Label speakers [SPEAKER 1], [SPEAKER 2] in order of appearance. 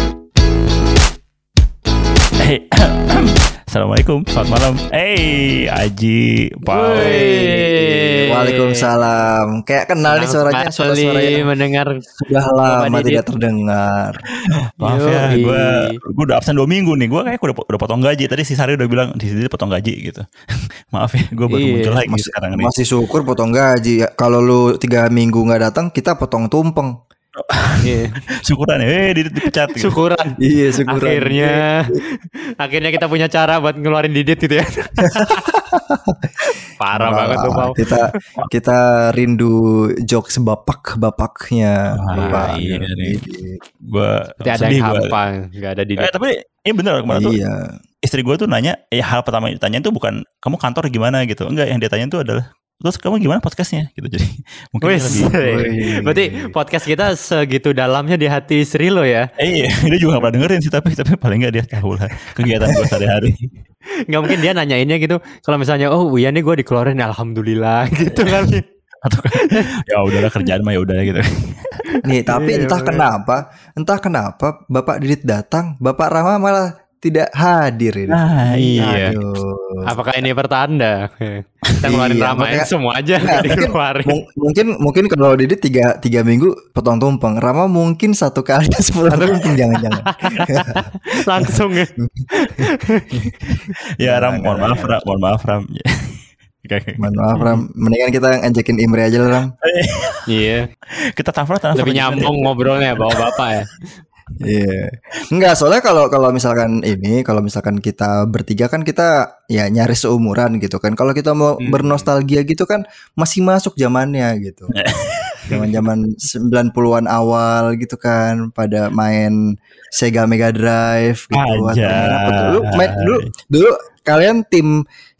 [SPEAKER 1] Hey. Assalamualaikum, selamat malam. Hey, Aji.
[SPEAKER 2] Woi.
[SPEAKER 3] Waalaikumsalam. Kayak kenal nih suaranya, suara suaranya
[SPEAKER 2] mendengar
[SPEAKER 3] sudah lama tidak terdengar.
[SPEAKER 1] Maaf ya, gue gue udah absen dua minggu nih. Gue kayak udah udah potong gaji. Tadi si Sari udah bilang di sini potong gaji gitu. Maaf ya, gue baru
[SPEAKER 2] Iya,
[SPEAKER 1] muncul lagi
[SPEAKER 3] Masih,
[SPEAKER 1] sekarang nih.
[SPEAKER 3] masih syukur potong gaji. Ya, Kalau lu tiga minggu nggak datang, kita potong tumpeng.
[SPEAKER 2] Iya.
[SPEAKER 1] Syukuran ya, eh di- dipecat. Gitu.
[SPEAKER 2] syukuran.
[SPEAKER 3] Iya, syukuran.
[SPEAKER 2] Akhirnya akhirnya kita punya cara buat ngeluarin didit gitu ya. Parah
[SPEAKER 3] Wah,
[SPEAKER 2] banget tuh, Pau.
[SPEAKER 3] Kita kita rindu jokes bapak-bapaknya.
[SPEAKER 1] Ah,
[SPEAKER 3] Bapak.
[SPEAKER 1] iya nih. Gue
[SPEAKER 2] Berarti ada yang hampa, enggak ada didit.
[SPEAKER 1] Eh, tapi ini bener kemarin tuh
[SPEAKER 3] Iya.
[SPEAKER 1] istri gue tuh nanya, ya hal pertama yang ditanya tuh bukan kamu kantor gimana gitu. Enggak, yang dia tanya tuh adalah terus kamu gimana podcastnya gitu. Jadi mungkin dia
[SPEAKER 2] Wis.
[SPEAKER 1] lebih
[SPEAKER 3] Wih.
[SPEAKER 2] Berarti podcast kita segitu dalamnya di hati Sri lo ya.
[SPEAKER 1] Eh iya, dia juga gak pernah dengerin sih tapi tapi paling gak dia tahu lah kegiatan gue sehari-hari.
[SPEAKER 2] Nggak mungkin dia nanyainnya gitu. Kalau misalnya oh Uya nih gue dikeluarin alhamdulillah gitu kan.
[SPEAKER 1] Atau kan ya udahlah kerjaan mah ya udah gitu.
[SPEAKER 3] Nih, tapi
[SPEAKER 2] Iya,
[SPEAKER 3] entah kenapa, entah kenapa Bapak Didit datang, Bapak Rama malah tidak hadir ini.
[SPEAKER 1] Nah,
[SPEAKER 2] iya.
[SPEAKER 3] Aduh.
[SPEAKER 2] Apakah ini pertanda? Kita ngeluarin
[SPEAKER 3] Iya,
[SPEAKER 2] Rama
[SPEAKER 3] makanya-
[SPEAKER 2] semua aja
[SPEAKER 3] mungkin-
[SPEAKER 2] dikeluarin.
[SPEAKER 3] Mung- mungkin mungkin kalau Didit tiga, tiga minggu potong tumpeng Rama mungkin satu kali sepuluh tumpeng jangan-jangan
[SPEAKER 2] Langsung ya.
[SPEAKER 1] ya Ram, mohon maaf Ram, mohon maaf Ram.
[SPEAKER 3] Mohon maaf Ram Mendingan kita ngajakin Imre aja lah Ram
[SPEAKER 2] Iya.
[SPEAKER 1] kita transfer transfer
[SPEAKER 2] Lebih nyambung ngobrolnya bawa bapak ya.
[SPEAKER 3] Iya Enggak soalnya kalau kalau misalkan ini Kalau misalkan kita bertiga kan kita Ya nyaris seumuran gitu kan Kalau kita mau
[SPEAKER 2] Hmm.
[SPEAKER 3] bernostalgia gitu kan Masih masuk zamannya gitu Zaman-zaman 90-an awal gitu kan Pada main Sega Mega Drive gitu atau main apa tuh? Dulu, main, dulu, dulu kalian tim